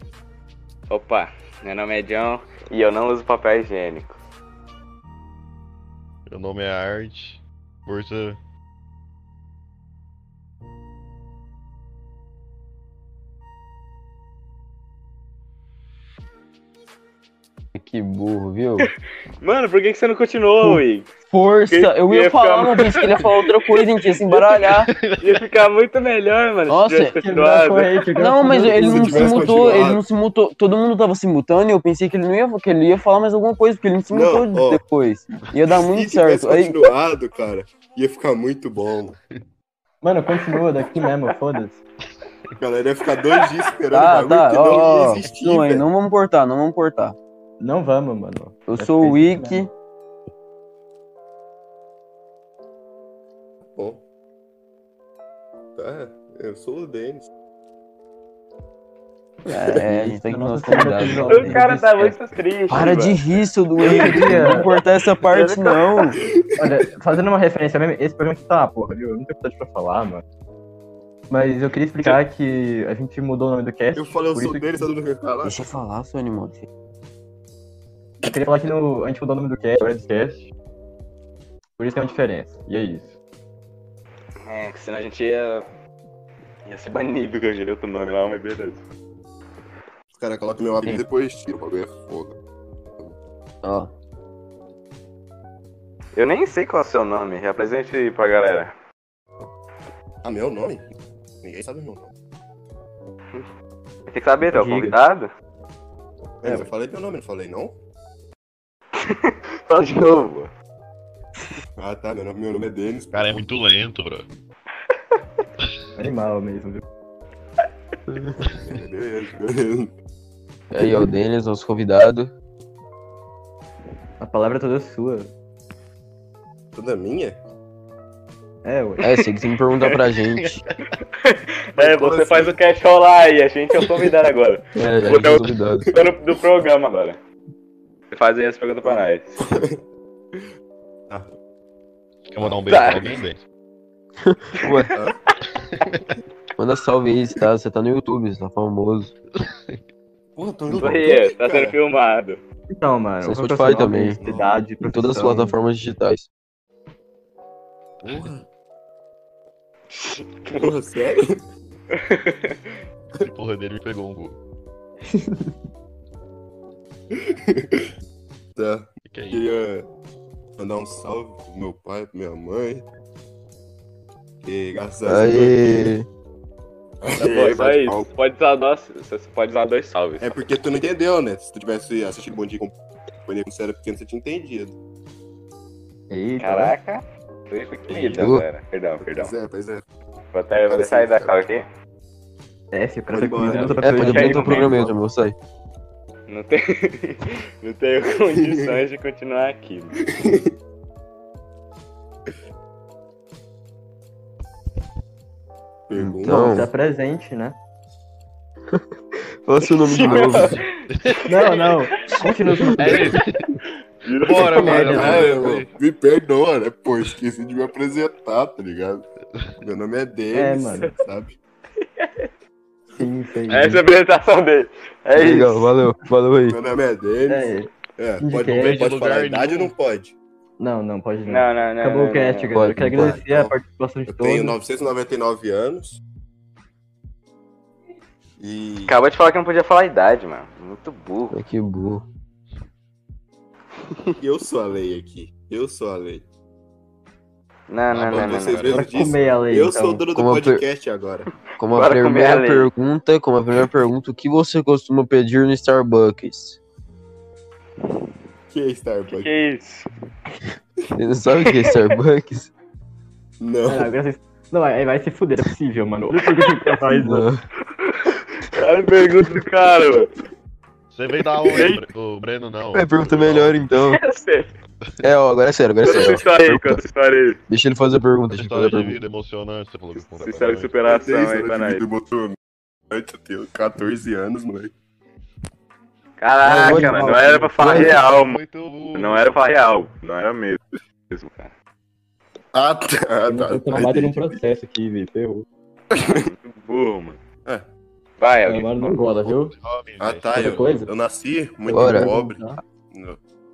Opa, meu nome é John e eu não uso papel higiênico. Meu nome é Art. Força. Que burro, viu? Mano, por que, que você não continuou, Wig? Força! Que- eu que ia ia falar, ficar- não disse que ele ia falar outra coisa, a gente ia se embaralhar. Ia ficar muito melhor, mano, Nossa, se tivesse continuado. Não, mas ele não se tivesse mutou, continuado. ele não se mutou. Todo mundo tava se mutando e eu pensei que ele não ia, que ele ia falar mais alguma coisa, porque ele não se Não, mutou ó. depois. Ia dar muito Se tivesse certo. Aí, continuado, cara, ia ficar muito bom. Mano, continua daqui mesmo, foda-se. A galera ia ficar dois dias esperando tá, o é um bagulho tá, que não ó, ia ó, existir, não, aí, velho. não vamos cortar, não vamos cortar. Não vamos, mano. Eu É Vai sou ficar o isso Wiki, né? mesmo. Bom. Tá, eu sou o Denis. é, a gente tem que Nossa, nos convidar. cara, O cara tá muito triste, Para de mano. rir, seu doente. Eu queria- Não vamos cortar essa parte, não. Olha, fazendo uma referência mesmo, esse programa aqui tá uma porra, viu? Eu não tenho vontade pra falar, mano. Mas eu queria explicar que a gente mudou o nome do cast. Eu falei, eu por sou isso o Denis, todo mundo quer falar. Deixa eu falar, seu animal. Eu queria falar que no- a gente mudou o nome do cast, agora é Discast. Por isso é uma diferença. E é isso. É, que senão a gente ia... Ia ser banido que eu girei outro nome lá, mas beleza. Os caras colocam meu apelido e depois tiram. O bagulho é foda. Ó, Eu nem sei qual é o seu nome, represente aí pra galera. Ah, meu nome? Ninguém sabe meu nome. Tem que saber, tu é o Diga. convidado? É, eu falei meu nome, não falei não? Fala de novo. Ah, tá, meu nome, meu nome é Denis. O cara é muito lento, bro. Animal mesmo, viu? Beleza, beleza. aí, ó, o Denis, nosso convidado. A palavra é toda sua. Toda minha? É, ué. É, você que tem que perguntar pra gente. É, como você assim? faz o cast rolar aí, a gente é o convidado agora. É, Vou gente dar é o- convidado. Tô no- do programa agora. Você faz aí as perguntas pra nós. Quer mandar um beijo Tá. é pra alguém, velho? Manda salve aí, você tá, você tá no YouTube, você tá famoso. Porra, tô Isso aí, tá sendo filmado. Então, mano. Você é qual que Spotify seu nome, também. Idade, Em todas as profissão? plataformas digitais. Porra. Porra, sério? A porra dele me pegou um gol. Tá. Fica aí. Queria mandar um salve pro meu pai, pra minha mãe. E graças a Deus. Aê! Tá bom, só isso. Pode usar dois, você pode usar dois salves. É porque tu não entendeu, né? Se tu tivesse assistido Bom Dia com Bom Dia quando você era pequeno, você tinha entendido. Eita. Caraca. Foi pequenita, Boa. galera. Perdão, perdão. Pois é, pois é. Vou até vou até sair da cal aqui. É, se o cara Pode tá ir comendo embora. outra É, pode pessoa. Quer ir apresentar o comigo? programa mesmo, vou sair. Não tenho, não tenho condições de continuar aqui. mano. Pergunta. Então. Se apresente, né? Fala seu nome de novo. Não, não. Continua com É isso. Bora, merda, bora, Ah, eu- bora. me perdoa, né? Pô, esqueci de me apresentar, tá ligado? Meu nome é Denis, É, mano. sabe? sim, sim. Essa é a apresentação dele. É Tá Legal, isso. valeu, valeu aí. Meu nome é Denis. É, É, Indica pode, aí. pode falar a idade ou não pode? Não, não, pode não. Não, não, não. Acabou não, o cast, não. galera. Pode, eu quero pode. agradecer a participação de Eu todos. tenho 999 anos. E. Acabou de falar que não podia falar a idade, mano. Muito burro. Ai, que burro. Eu sou a lei aqui. Eu sou a lei. Não, Ah, não, bom, não, não. vocês não. mesmos Bora dizem. comer a lei, Eu então. sou o dono do Como a per- podcast agora. Como a Bora comer a primeira lei. pergunta, como a primeira pergunta, o que você costuma pedir no Starbucks? Que é Starbucks? Que isso? Você não sabe o que é Starbucks? Não, Não. não, graças- É, não, aí vai se fuder, é possível, mano. Olha por que tá que o cara faz isso. Não. Cara, pergunta do cara, mano. Você veio da onde? Bre- O Breno não. É, pergunta melhor então. Eu sei. É, ó, agora é sério, agora é Conta essa sério. história aí, conta essa história aí. Deixa ele fazer a pergunta, Essa deixa ele fazer história a tá de pergunta. vida emocionante, você falou que conta Essa história de pra nós. superação Desde aí pra a nós. vida emocionante, Eu tenho 14 anos, moleque. Não, Caraca, eu vou- mano, não era pra falar eu vou- real, mano. é. Muito bom. Não era pra falar real. Não era mesmo. Mesmo, cara. Ah, tá. Ah, Eu tá. tô trabalhando num processo aqui, velho. Ferrou. Muito burro, mano. É. Vai, alguém. Trabalho não gola, viu? Jovem, Ah, gente. tá. Outra Eu, coisa? eu nasci muito Bora. pobre. Não.